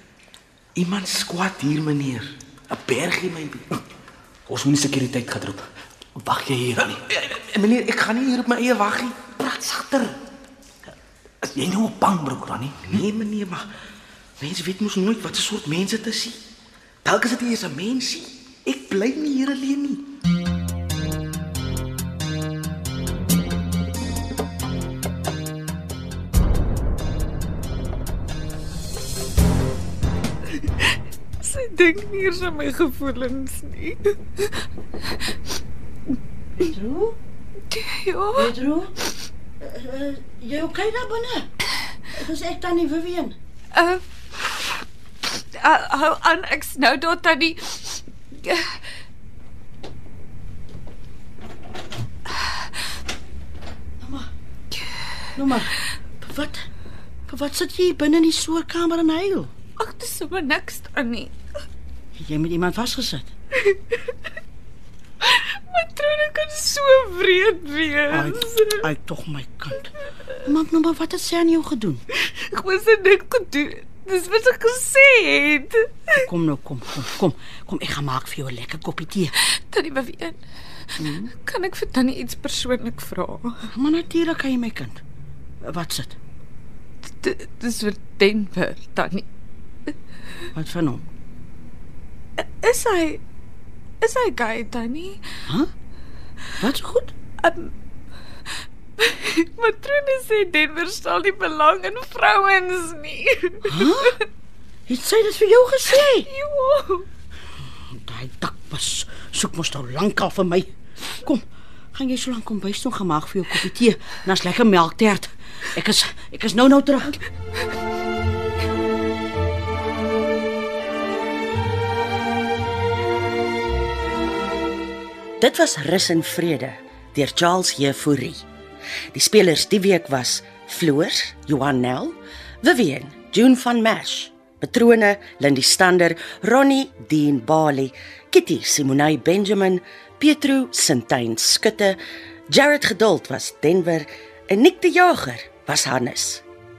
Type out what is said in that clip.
Iemand squat hier meneer. 'n Bergie maybe. Ons moet nie sekuriteit gedroep. Wag jy hier, Ronnie. Nou, eh, Meneer, ek gaan nie hier op my eie wag nie. Praat sagter. As jy nou op bang broek, Ronnie. Nee meneer, maar mense weet mos nooit wat 'n soort mense dit is. nie. Dalk is dit eers 'n mensie. Ek bly nie hier alleen nie. Sy dink nie eers aan my gevoelens nie. Pedro? Ja, Pedro? Uh, uh, jy oké daar binne? Dis ek tannie Vivian. uh, uh hou aan, ek's nou daar tannie. Eh, Nou maar. pa- Wat? pa- Wat sit jy hier binne in die soorkamer en huil? Ag, dis sommer niks tannie. Het Jy met iemand vasgesit. Matrone kan so wreed wees. Ai tog my kind. Maak nou maar wat het sy aan jou gedoen? Ek was dit net gedoen. Dis wat ek gesê het. Kom nou, kom, kom, kom. Kom, ek gaan maak vir jou 'n lekker koppie tee. Tannie Beween. Kan ek vir tannie iets persoonlik vra? Maar natuurlik kan jy my kind. Wat sit? D- Dis vir Denver, tannie. Wat van hom? Is hy Is hy gay, tannie? Ehm, Wat so goed? Matrone sê Denver stel nie belang in vrouens nie. Het sy dit vir jou gesê? Jo. Daai dakpas soek mos nou lankal vir my. Kom. Gaan jy so lank kom bys toe gemaak vir jou koppie tee en as lekker melktert. Ek is ek is nou nou terug. Dit was Rus en Vrede deur Charles Jefouri. Die spelers die week was Floors, Johan Nel, Vivian, June van Merch, Patrone, Lindi Stander, Ronnie, Dean Bali, Kitty Simonay Benjamin, Pietro Sintyn Skutte, Jared Geduld was Denver en Nick die Jager was Hannes.